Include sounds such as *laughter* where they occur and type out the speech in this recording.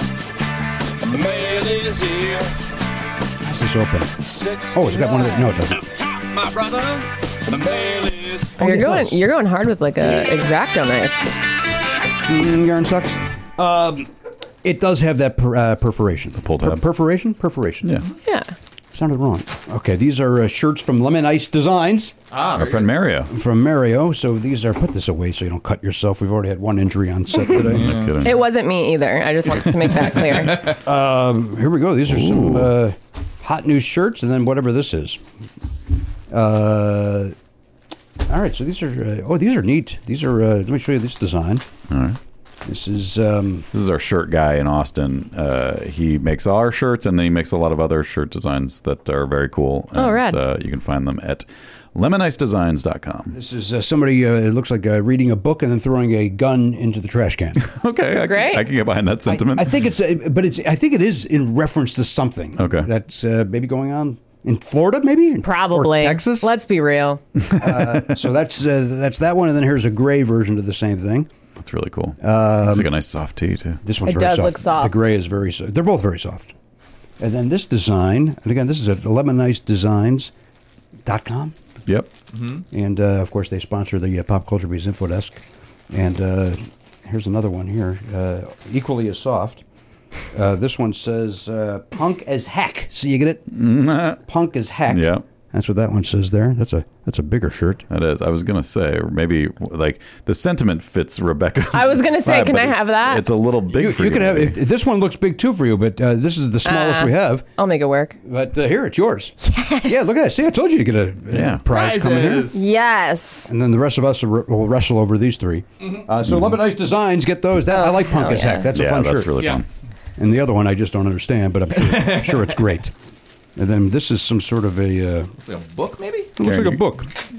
The man is here. how's this open? Six Oh, it's got one of the. No, it doesn't. top, my brother. The man is. yeah, you're going close. you're going hard with like a exacto knife. Mm, yarn sucks. Um, It does have that per, uh, perforation. The pull tab. perforation? Perforation. Yeah. Yeah. Sounded wrong. Okay, these are uh, shirts from Lemon Ice Designs Ah, Our very friend good. Mario. from Mario. So these are, put this away so you don't cut yourself. We've already had one injury on *laughs* set today. No kidding. It wasn't me either. I just wanted to make that clear. Here we go. These are some uh, hot new shirts, and then whatever this is. Uh, all right. So these are. Uh, oh, these are neat. These are. Uh, let me show you this design. All right. This is. Um, This is our shirt guy in Austin. Uh, he makes all our shirts and then he makes a lot of other shirt designs that are very cool. Oh, and, rad. Uh, you can find them at lemonicedesigns.com. this is uh, somebody. Uh, it looks like uh, reading a book and then throwing a gun into the trash can. Okay. I Great. Can, I can get behind that sentiment. I think it's. uh but it's. I think it is in reference to something. Okay. That's uh, maybe going on. In Florida, maybe Or Probably. Texas. Let's be real. so that's uh, that's that one, and then here's a gray version of the same thing. That's really cool. Um, it's like a nice soft tee, too. This one's It very does soft. look soft. The gray is very soft. They're both very soft. And then this design, and again, this is at lemonicedesigns.com. Yep. And uh, of course, they sponsor the uh, Pop Culture Bees Info Desk. And uh, here's another one here, uh, equally as soft. Uh, this one says uh, "punk as heck." So you get it? punk as heck. Mm-hmm. Yeah. that's what that one says there. That's a that's a bigger shirt. That is. I was gonna say or maybe like the sentiment fits Rebecca. I was gonna say, can I have that? It's a little big You, for you could have if, this one looks big too for you, but uh, this is the smallest Uh, we have. I'll make it work. But uh, here, it's yours. Yes. Yeah, look at that. See, I told you you get a uh, Yeah. prize coming here. Prizes. Yes. And then the rest of us will will wrestle over these 3 Uh, so Lemon Ice Designs, get those. That, I like punk hell as yeah. heck. That's a Mm-hmm. yeah, fun that's shirt. really Yeah. fun. and the other one I just don't understand, but I'm sure, I'm sure it's great. And then this is some sort of a. Uh, Like a book, maybe? it looks Karen, like a you- book.